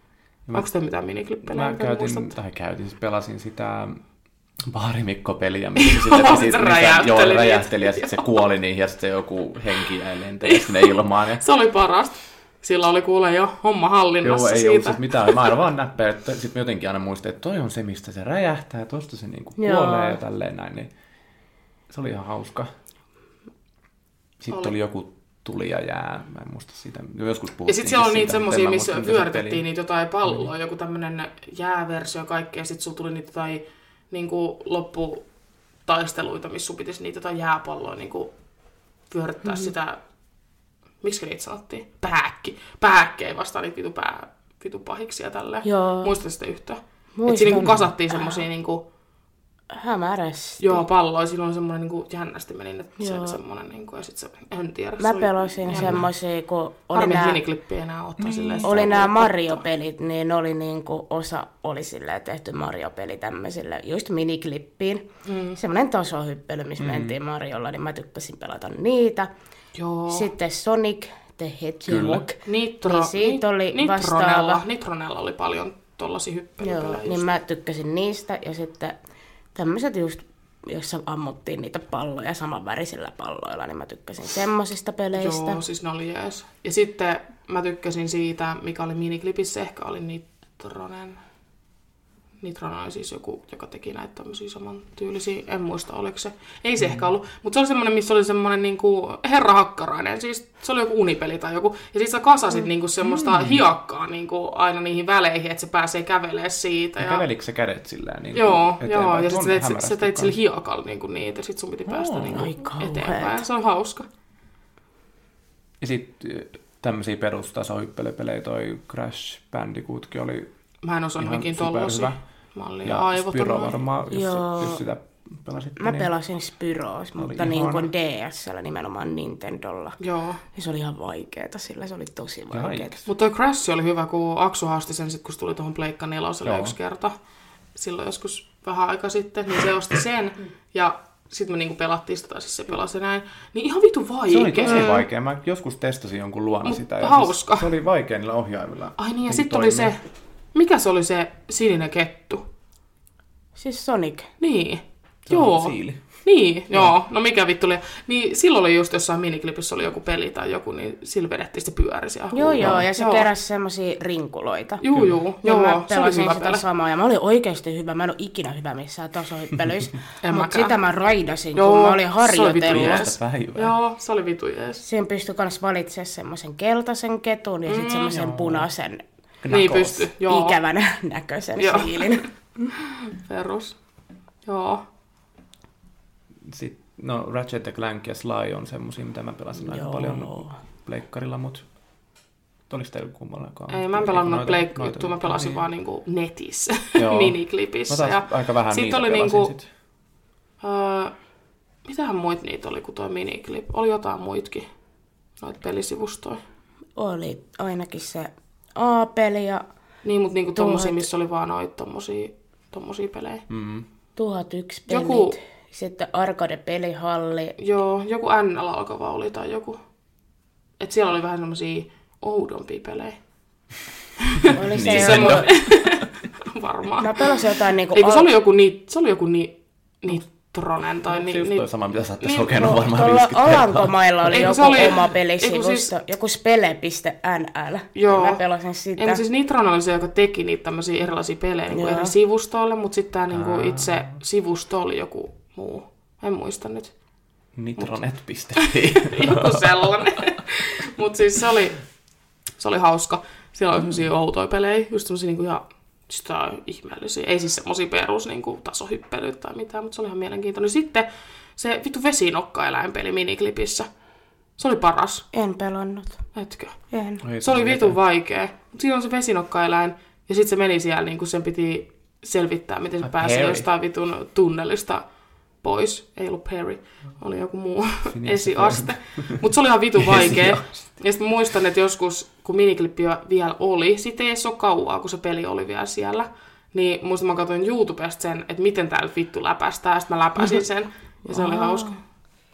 Mä, Mä- Onko teillä mitään miniklippejä? Mä mitä käytin, muistatte? tai käytin, siis pelasin sitä baarimikko-peliä, missä sitten Sit piti, se missä- räjäytteli joo, niitä. räjähteli ja sitten se kuoli niihin ja sitten joku henki jäi lentämään sinne ilmaan. Ja, Se oli parasta. Sillä oli kuule jo homma joo, hallinnassa ei ollut siitä. siis mitään. Mä aina vaan näppäin, että sitten mä jotenkin aina muistin, että toi on se, mistä se räjähtää, ja tosta se niinku Joo. kuolee ja tälleen näin. Niin se oli ihan hauska. Sitten oli, Oli. oli joku tuli ja jää, mä en muista sitä. Joskus puhuttiin. ja sitten siellä oli niitä semmosia, semmoisia, missä pyöritettiin niitä jotain palloa, joku tämmönen jääversio ja kaikkea, ja sitten sulla tuli niitä jotain niinku, loppu taisteluita, missä sun pitäisi niitä jotain jääpalloa niin kuin pyörittää mm-hmm. sitä, miksi niitä sanottiin? Pääkki. Pääkkei vastaan niitä vitu, pää, vitu pahiksia tälleen. Joo. Muistan sitä yhtään. Muistan. Et siinä niin kasattiin semmosia niin kuin, Hämärästi. joo, palloja, silloin oli semmoinen niin kuin, jännästi meni, että se Joo. oli semmoinen, niin kuin, ja sit se, en tiedä. Mä se oli pelasin jännä. semmoisia, kun oli Harmi nää, kliniklippi enää ottaa niin. silleen. oli nää Mario-pelit, niin oli niinku, osa oli silleen tehty Mario-peli tämmöisille, just miniklippiin. Mm. Semmoinen tasohyppely, missä mm. mentiin Mariolla, niin mä tykkäsin pelata niitä. Joo. Sitten Sonic the Hedgehog. Nitro, Niin siitä oli Nit- Nitronella, vastaava. Nitronella oli paljon tollasia Joo, hyppelypelejä. niin mä tykkäsin niistä. Ja sitten tämmöiset just, jossa ammuttiin niitä palloja samanvärisillä palloilla, niin mä tykkäsin semmosista peleistä. Joo, siis ne oli jees. Ja sitten mä tykkäsin siitä, mikä oli miniklipissä, ehkä oli Nitronen. Nitronen oli siis joku, joka teki näitä tämmöisiä samantyylisiä, en muista oliko se. Ei se mm. ehkä ollut, mutta se oli semmoinen, missä oli semmoinen niinku herra hakkarainen, siis se oli joku unipeli tai joku. Ja siis sä kasasit mm. niinku semmoista mm. hiakkaa niinku aina niihin väleihin, että se pääsee kävelee siitä. Ja kävelikö se kädet silleen? Niin Joo, joo, ja sitten sä, teit- sä teit sillä hiakalla niinku niitä, ja sit sun piti päästä Oo. niinku Ai kauheeta. eteenpäin. Se on hauska. Ja sitten tämmöisiä perustasohyppelypelejä, toi Crash Bandicootkin oli, Mä en osannut Ihan ikin tollasia. superhyvä. Mä olin ja aivoton. Spyro varmaan, jos, Joo. jos sitä pelasit. niin- Mä pelasin Spyroos, Oli mutta niin ihana. kuin DSllä nimenomaan Nintendolla. Joo. Ja Niin se oli ihan vaikeeta, sillä se oli tosi vaikeeta. Jaiks. Mutta toi Crash oli hyvä, kun Aksu haasti sen sit, kun se tuli tuohon Pleikka neloselle Joo. yksi kerta. Silloin joskus vähän aika sitten, niin se osti sen. Ja sitten me niinku pelattiin sitä, tai siis se pelasi näin. Niin ihan vitu Se oli vaikea. tosi vaikea. Mä joskus testasin jonkun luona Mut sitä. hauska. Siis, se oli vaikea niillä ohjaimilla. Ai niin, ja Niinku sitten oli toimia. se, mikä se oli se sininen kettu? Siis Sonic. Niin. Se on joo. siili. Niin, joo. joo. No mikä vittu oli. Niin silloin oli just jossain miniklipissä oli joku peli tai joku, niin sillä vedettiin sitten pyöri siellä. Joo, huudolla. joo, ja se keräsi semmosia rinkuloita. Juu, juu. Ja Joo, mä se oli pelasin hyvä sitä peli. samaa, ja mä olin oikeasti hyvä. Mä en ole ikinä hyvä missään tasohyppelyissä. En Mutta mäkään. sitä mä raidasin, kun Joo, mä olin se oli vitun harjoitellut. jees. Tästä päivää. Joo, se oli vitu jees. Siinä pystyi myös valitsemaan semmoisen keltaisen ketun ja sitten semmoisen punaisen Niin Knuckles. pysty, Mm. joo. ikävän näköisen Joo. siilin. Perus. Joo. Ah, Sitten, no Ratchet ja Clank ja Sly on semmosia, mitä mä pelasin aika Joo. paljon pleikkarilla, mut oliko teillä kummallakaan? Ei, mä en Eikö pelannut noita- pleikka noita- juttuja, mä pelasin niin. vaan niinku netissä, Joo. miniklipissä. Mä taas aika vähän sit niitä oli pelasin niinku, sit. Öö, mitähän muit niitä oli kuin toi miniklip? Oli jotain muitkin, noita pelisivustoja. Oli ainakin se A-peli ja Niin, mutta niinku tommosia, missä oli vaan noita tommosia, tommosia pelejä. Mm. 1001 pelit. Joku- Joku... Sitten arcade-pelihalli. Joo, joku NL alkava oli tai joku. Et siellä oli vähän semmosia oudompia pelejä. Oli se Niin. joku... Varmaan. Mä pelasin jotain niinku... Ei, kun se al- oli joku, ni, se oli joku ni, nitronen tai ni, Se just ni, toi sama, mitä sä oot tässä Niin, hokenut no, varmaan tuolla 50 kertaa. Alankomailla oli Ei, kun joku se oli- oli... oma ei, kun pelisivusto, siis- siis... joku spele.nl. Joo. Mä pelasin sitä. Ei, mutta siis Nitron oli se, joka teki niitä tämmöisiä erilaisia pelejä niin Joo. eri sivustoille, mutta sitten tämä niinku itse sivusto oli joku muu. En muista nyt. Nitronet.fi. Joku sellainen. mutta siis se oli, se oli hauska. Siellä oli semmoisia outoja pelejä, just semmoisia niinku ihan sitä ihmeellisiä. Ei siis semmoisia perus niinku, tasohyppelyitä tai mitään, mutta se oli ihan mielenkiintoinen. Sitten se vittu vesinokkaeläinpeli miniklipissä. Se oli paras. En pelannut. Etkö? En. Ei niin, Se oli tule vitun vaikea. Mut siinä on se vesinokkaeläin, ja sitten se meni siellä, niin kun sen piti selvittää, miten se Ai, pääsee Perry. jostain vitun tunnelista pois. Ei ollut Perry, oli joku muu esiaste. Mutta se oli ihan vitun vaikea. Ja sitten muistan, että joskus, kun miniklippiä vielä oli, sitten ei edes ole kauaa, kun se peli oli vielä siellä, niin muistan, mä katsoin YouTubesta sen, että miten täällä vittu läpästää, ja sitten mä läpäsin sen, ja se oli hauska.